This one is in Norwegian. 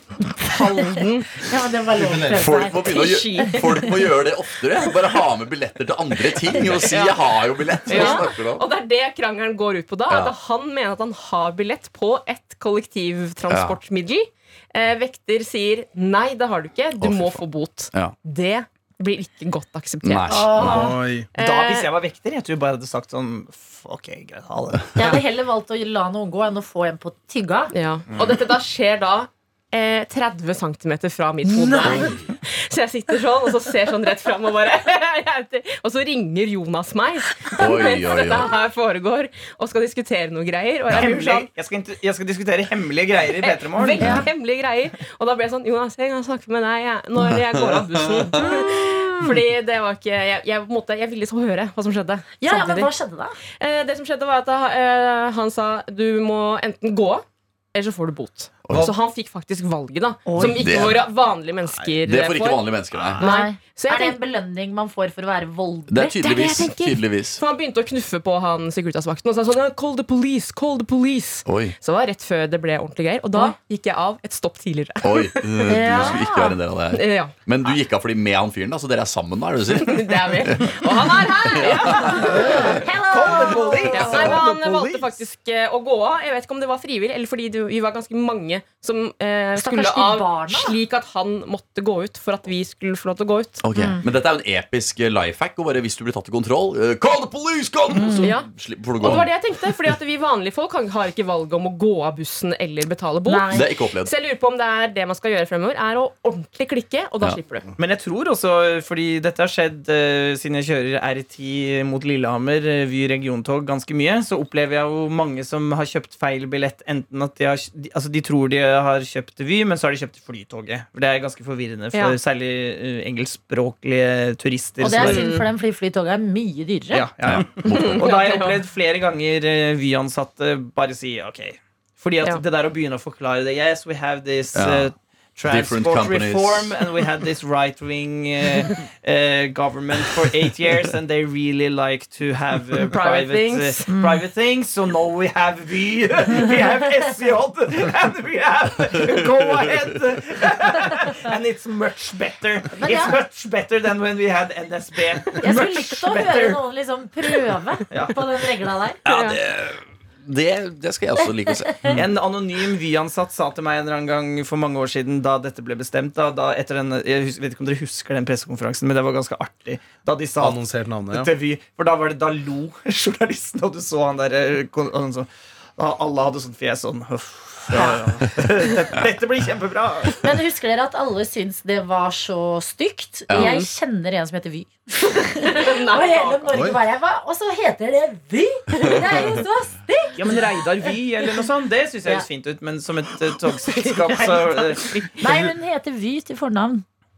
Halden. Ja, men det var lov å prøve Folk seg. må, begynne å gjø- folk må gjøre det oftere. Bare ha med billetter til andre ting og si 'jeg har jo billett'. Hva Ja. snakker du om? Og det er det krangelen går ut på da. Ja. At han mener at han har billett på et kollektivtransportmiddel. Eh, vekter sier nei, det har du ikke, du Å, fy må faen. få bot. Ja. Det blir ikke godt akseptert. Nei. nei. Oi. Da, hvis jeg var vekter, jeg tror jeg bare hadde sagt sånn "F- Ok, greit, ha det. Jeg hadde heller valgt å la noen gå enn å få en på tygga. Ja. Og dette da skjer da eh, 30 cm fra mitt hode. Så jeg sitter sånn og så ser sånn rett fram og bare jeg er ute. Og så ringer Jonas meg Oi, mens oi, dette oi. her foregår og skal diskutere noen greier. Og jeg blir sånn Hemmelig. Jeg skal, inter- jeg skal diskutere hemmelige greier i P3 Veldig Morgen. hemmelige greier. Og da ble jeg sånn Jonas, jeg kan snakke med deg jeg, når jeg går av bussen. Ah. Fordi det var ikke Jeg, jeg, på en måte, jeg ville liksom høre hva som skjedde. Ja, ja, men samtidig. hva skjedde da? Eh, det som skjedde, var at eh, han sa du må enten gå av, eller så får du bot. Så han fikk faktisk valget, da. Som ikke Det- våre vanlige mennesker Det får eh, ikke vanlige mennesker, nei. Nei. Så Er jeg det en tenkte, belønning man får for å være Det er voldelig? tydeligvis. jeg tenker. tydeligvis. for han begynte å knuffe på han Securitas-vakten og sa sånn Call the police! Call the police! Oi. Så det var rett før det ble ordentlige greier. Og da gikk jeg av et stopp tidligere. Oi. Eh, Du skulle ikke være en del av det her. Eh, ja. Men du gikk av fordi med han fyren, da, så dere er sammen nå? er det du sier? Det er vi. Og han er her! Hello! Ja, nei, men han valgte faktisk eh, å gå av. Jeg vet ikke om det var frivillig, eller fordi det, vi var ganske mange som eh, Stakkars skulle de av, barna. slik at han måtte gå ut for at vi skulle få lov til å gå ut. Ok, Men dette er jo en episk eh, life hack. Bare hvis du blir tatt i kontroll eh, Call the police! Call the police! Mm. Ja. Så slipp- får du Og gå. det var det jeg tenkte, fordi at vi vanlige folk kan- har ikke valget om å gå av bussen eller betale bot. Nei. Det er ikke opplevd. Så jeg lurer på om det er det man skal gjøre fremover, er å ordentlig klikke, og da Ja. slipper du. Men jeg tror også, fordi dette har skjedd eh, siden jeg kjører R10 mot Lillehammer, eh, Vy regiontog, ganske mye, så opplever jeg jo mange som har kjøpt feil billett. Enten at de har de- Altså, de tror tror de har kjøpt Vy, men så har de kjøpt Flytoget. For Det er ganske forvirrende for Ja. særlig eh, engelskspråklige turister. Og det som er er- synd for dem, fordi flytoget er mye dyrere. ja, ja, ja. Og da har jeg opplevd flere ganger eh, Vy-ansatte bare si ok. Fordi at Ja. det der å begynne å forklare det Yes, we have this eh, Ja. transport Different companies. reform And we had this right-wing eh, eh, government for eight years And they really like to have eh, private, things. eh, private things So now we have Vy We have SJ And we have Go ahead And it's much better Men It's ja. much better than when we had NSB Jeg skulle Much likt å høre better. noen liksom prøve på den regla der. Ja, det, det, det skal jeg også like å se. En anonym Vy-ansatt sa til meg en eller annen gang for mange år siden da dette ble bestemt da, da etter den, Jeg hus- vet ikke om dere husker den pressekonferansen, men det var ganske artig. Da de sa Annonsert navnet, ja. til Vy, for da var det da lo journalisten, og du så han der eh, kon- og han så, da Alle hadde sånn fjes sånn «Huff, ja, ja. Dette, dette blir kjempebra! Men husker dere at alle syns det var så stygt? Ja. Jeg kjenner en som heter Vy. Og Nei, hele Norge Oi. bare jeg, Hva? Og så heter det Vy! Det er jo så stygt! Ja, men Reidar Vy eller noe sånt, det syns jeg høres fint ut, men som et eh, togselskap, så eh, Nei, hun heter Vy til fornavn.